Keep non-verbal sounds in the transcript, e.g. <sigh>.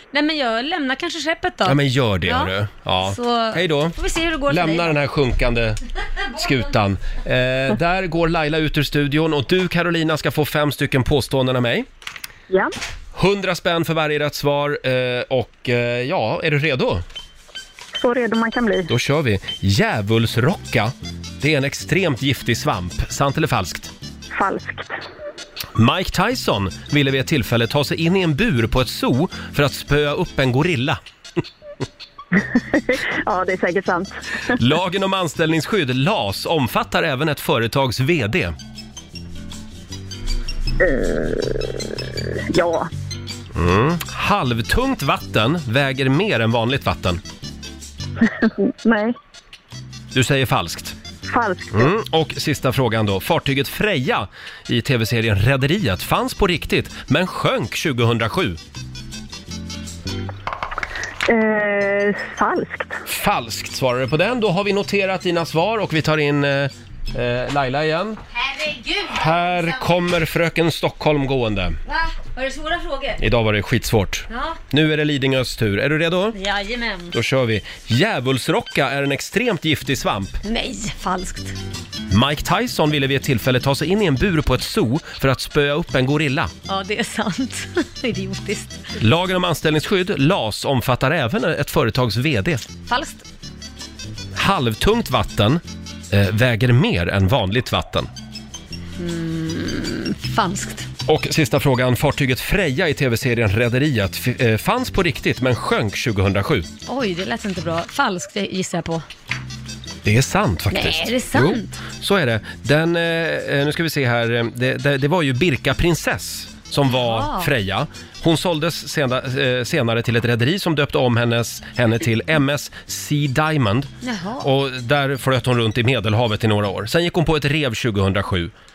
Nej, men jag lämnar kanske skeppet då. Ja, men gör det Ja. hörru. Ja. Så Hej då! får vi se hur det går för Lämna dig. den <laughs> här sjunkande skutan. Eh, där går Laila ut ur studion och du Carolina ska få fem stycken påståenden av mig. Ja. 100 spänn för varje rätt svar eh, och eh, ja, är du redo? Så redo man kan bli. Då kör vi. Djävulsrocka, det är en extremt giftig svamp. Sant eller falskt? Falskt. Mike Tyson ville vid ett tillfälle ta sig in i en bur på ett zoo för att spöa upp en gorilla. Ja, det är säkert sant. Lagen om anställningsskydd, LAS, omfattar även ett företags VD. Eh, ja. Mm. Halvtungt vatten väger mer än vanligt vatten. <laughs> Nej. Du säger falskt. Falskt. Mm. Och sista frågan då. Fartyget Freja i tv-serien Rederiet fanns på riktigt, men sjönk 2007. Eh, falskt. Falskt svarar du på den. Då har vi noterat dina svar och vi tar in eh, eh, Laila igen. Herregud! Här kommer fröken Stockholm gående. Va? Var det svåra frågor? Idag var det skitsvårt. Ja. Nu är det Lidingös tur. Är du redo? Jajamän. Då kör vi. Djävulsrocka är en extremt giftig svamp. Nej, falskt. Mike Tyson ville vid ett tillfälle ta sig in i en bur på ett zoo för att spöa upp en gorilla. Ja, det är sant. <laughs> Idiotiskt. Lagen om anställningsskydd, LAS, omfattar även ett företags VD. Falskt. Halvtungt vatten eh, väger mer än vanligt vatten. Mm, falskt. Och sista frågan. Fartyget Freja i tv-serien Rederiet f- eh, fanns på riktigt men sjönk 2007. Oj, det lät inte bra. Falskt gissar jag på. Det är sant faktiskt. Nej, är det sant? Jo, så är det. Den, eh, eh, nu ska vi se här. eh, Det, det, det var ju Birka Prinsess som var Jaha. Freja. Hon såldes sena, eh, senare till ett rederi som döpte om hennes, henne till MS Sea Diamond. Jaha. Och där flöt hon runt i Medelhavet i några år. Sen gick hon på ett rev 2007